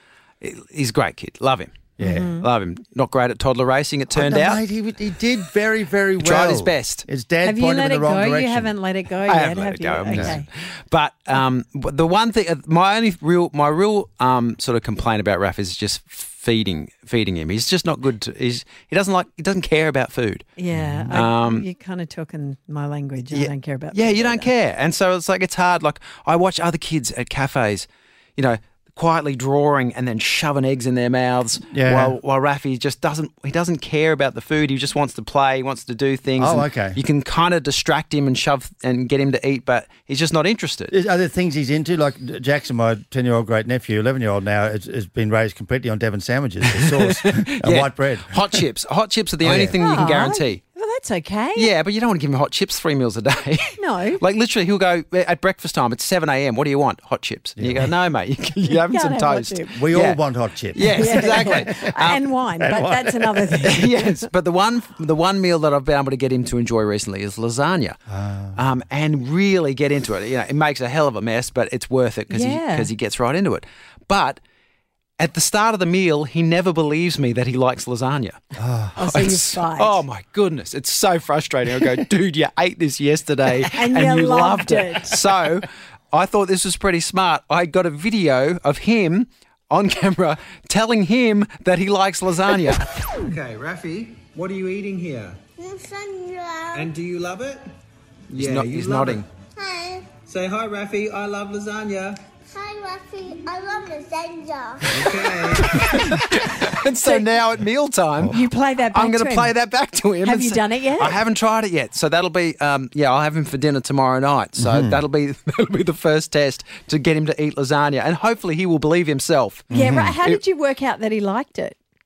he's a great kid. Love him. Yeah. Love him. Not great at toddler racing, it turned No, out. mate, he, he did very, very well. Tried his best. His dad Have you pointed let him in it the go? direction. You haven't let it go I yet, haven't let have it you? go. Okay. just- But um, but the one thing, my only real, my real um, sort of complaint about Raf is just feeding, feeding him. He's just not good. To, he's he doesn't like, he doesn't care about food. Yeah, I, Um, you're kind of talking my language. I Yeah. don't care about. Yeah, food you don't either. care, and so it's like it's hard. Like I watch other kids at cafes, you know, quietly drawing and then shoving eggs in their mouths. Yeah. While while Rafi just doesn't, he doesn't care about the food. He just wants to play. He wants to do things. Oh, okay. You can kind of distract him and shove and get him to eat, but he's just not interested. Is- Are there things he's into? Like Jackson, my 10 year old great nephew, 11 year old now, has, has been raised completely on Devon sandwiches, the sauce, and Yeah. white bread. Hot chips. Hot chips are the Oh, only yeah. thing you can guarantee. Well, that's okay. Yeah, but you don't want to give him hot chips three meals a day. No. like literally, he'll go at breakfast time. It's seven a.m. What do you want? Hot chips. And you go, no, mate. You're having can't some have toast. We Yeah. all want hot chips. Yes, exactly. Um, and wine, but that's another thing. yes, but the one the one meal that I've been able to get him to enjoy recently is lasagna, Ah. um, and really get into it. You know, it makes a hell of a mess, but it's worth it because he Yeah. because he gets right into it. But at the start of the meal, he never believes me that he likes lasagna. Oh, so you fight. Oh my goodness, it's so frustrating. I go, dude, you ate this yesterday And and, you you loved loved it. it. So I thought this was pretty smart. I got a video of him on camera telling him that he likes lasagna. Okay, Rafi, what are you eating here? Lasagna. And do you love it? He's, yeah, not, you he's love nodding. it. Hi. Say hi, Rafi. I love lasagna. Hi, Rafi. I love lasagna. Okay. And so now at mealtime, You play that back I'm going to to play that back to him. Have and you say- done it yet? I haven't tried it yet. So that'll be, um, yeah, I'll have him for dinner tomorrow night. So Mm-hmm. that'll be that'll be the first test to get him to eat lasagna, and hopefully he will believe himself. Yeah, right. Mm-hmm. How did you work out that he liked it?